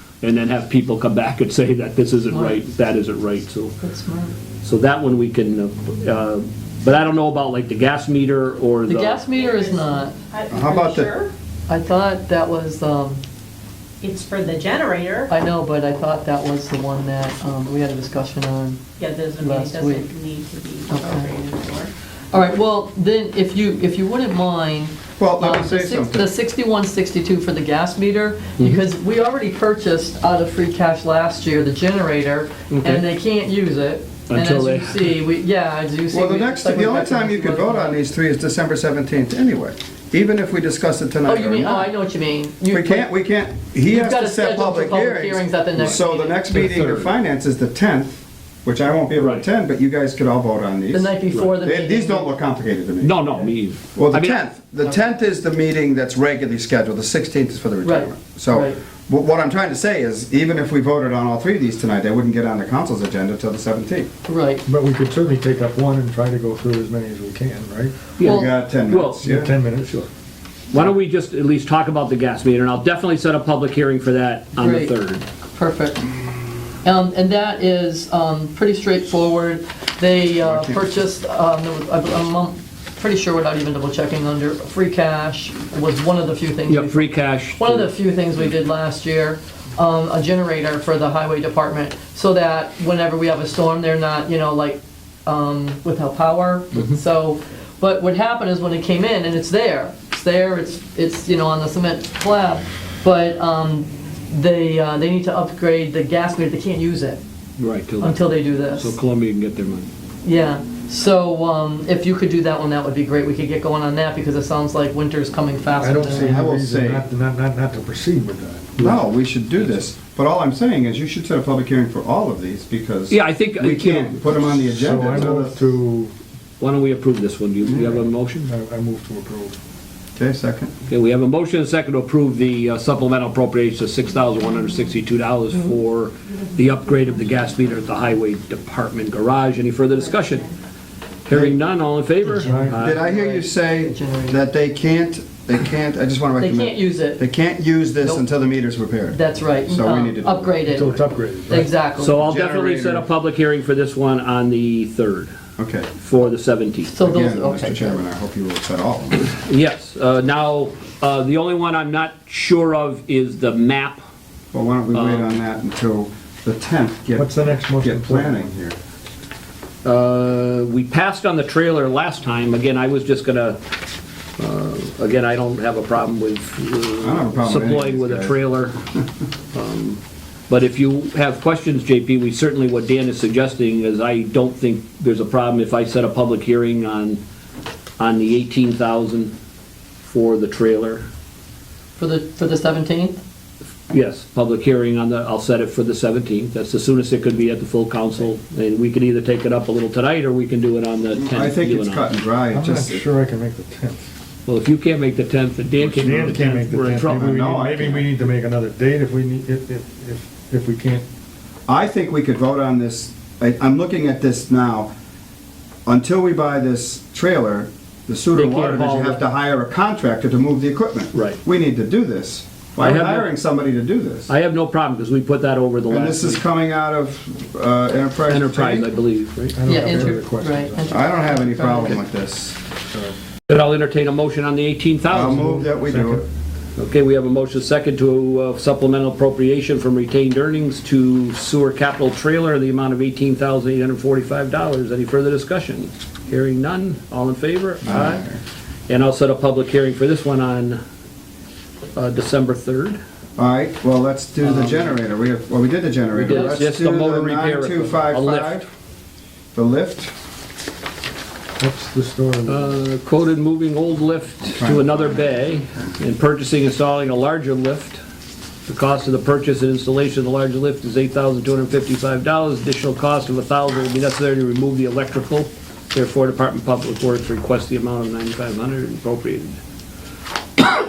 and then have people come back and say that this isn't right, that isn't right, so. That's smart. So that one we can, uh, uh, but I don't know about like the gas meter or the. The gas meter is not. How about the- Uh, Sure. I thought that was, um, It's for the generator. I know, but I thought that was the one that, um, we had a discussion on. Yeah, there's, I mean, it Last week. doesn't need to be Okay. appropriated for. All right, well, then, if you, if you wouldn't mind. Well, let me um, the say six- something. Mm-hmm. The sixty-one, sixty-two for the gas meter, because we already purchased out of free cash last year, the generator, Okay. and they can't use it. And Until as you they- see, we, yeah, as you see. Well, the we- next, like the we're only back to time you could vote on these three is December 17th anyway, even if we discuss it Oh, tonight you or mean, oh, I not. know what you mean. You- We can't, we can't, he You've has gotta to set schedule public for public hearings. hearings at the next So the meeting. next The meeting of third. finance is the 10th, which I won't be able to Right. attend, but you guys could all vote on The these. night before the They- meeting. These don't look complicated to me. No, no, me. either. Well, the I mean, 10th, the 10th is the meeting that's regularly scheduled, the 16th is for the Right, retirement. So right. wh- what I'm trying to say is, even if we voted on all three of these tonight, they wouldn't get on the council's agenda till the 17th. Right. But we could certainly take up one and try to go through as many as we can, right? We Well, got 10 minutes, Well, yeah. Yeah, ten minutes, sure. Why don't we just at least talk about the gas meter, and I'll definitely set a public hearing for that on the Great. third. Perfect. Um, And that is um, pretty straightforward. They uh, Okay. purchased, um, there was- I'm I'm pretty sure without even double checking, under free cash was one of the few things. Yep, we- free cash. One of the few things we did last year, um, a generator for the highway department, so that whenever we have a storm, they're not, you know, like, um, without power. So, but what happened is when it came in, and it's there, it's there, it's, it's, you know, on the cement slab, but, um, they, uh, they need to upgrade the gas meter, they can't use it Right, till- until they do this. so Columbia can get their money. Yeah, so, um, if you could do that one, that would be great, we could get going on that, because it sounds like winter's coming faster. I don't than- see I any will say- reason not, not, not, not to proceed with that. No, we should do this, but all I'm saying is you should set a public hearing for all of these because Yeah, I think, we you know, can't put them on the So agenda. I till move the- to, uh, why don't we approve this one? Do you do you have a motion? I I move to approve. Okay, second. Okay, we have a motion and a second to approve the uh, supplemental appropriation of $6,162 for the upgrade of the gas meter at the Highway Department garage. Any further discussion? Hearing none, all in favor? Aye. Did I hear you say that they can't, they can't, I just want to They recommend. can't use it. They can't use this Nope. until the meter's repaired. That's right. So we um, need to- Upgraded. Until it's upgraded, right? Exactly. Uh, So I'll definitely set a public hearing for this one on the 3rd, Okay. for the 17th. So Oh, those, Again, okay. Mr. Chairman, I hope you will set all of them. Yes, uh, now, uh, the only one I'm not sure of is the map. Well, why don't we wait on that until the 10th? Get- What's the next most Get planning important? here. Uh, We passed on the trailer last time, again, I was just gonna, uh, again, I don't have a problem with don't have a problem with any uh, of supplying these with a guys. trailer. Um, But if you have questions, JP, we certainly, what Dan is suggesting is I don't think there's a problem if I set a public hearing on, on the 18,000 for the trailer. For the, for the 17th? Yes, public hearing on the, I'll set it for the 17th. That's the soonest it could be at the full council. And we can either take it up a little tonight, or we can do it on the 10th. Mm, I think you it's and I. cut and dry. It I'm not just- sure I can make the tenth. Well, if you can't make the 10th, and Dan can't Dan make the can't make 10th, the we're in tenth. trouble. No, Maybe we need- I Maybe can't. we need to make another date if we need, if, if, if- if we can't. I think we could vote on this, I, I'm looking at this now. Until we buy this trailer, the sewer They and can't water, haul you it. have to hire a contractor to move the equipment. Right. We need to do this. Why I are we have no- hiring somebody to do this? I have no problem, because we put that over the And this last is coming out of uh, enterprise. enterprise, I pay? believe, right? I don't Yeah, have any enter- other questions. right, Uh, enter- I don't have any problem with this. Then I'll entertain a motion on the I'll 18,000. move that we do it. Okay, we have a motion second to uh, supplemental appropriation from retained earnings to sewer capital trailer, in the amount of $18,845. Any further discussion? Hearing none, all in favor? Aye. And I'll set a public hearing for this one on uh, December 3rd. All right, well, let's do the generator. We have, well, we did the generator. Um, did. Let's Just do the motor repair equipment, a lift. 9255. The lift. What's the story? Uh, Quoted moving old lift to another bay and purchasing, installing a larger lift. The cost of the purchase and installation of the larger lift is $8,255. Additional cost of $1,000 will be necessary to remove the electrical. Therefore, Department of Public Works requests the amount of $9,500 appropriated.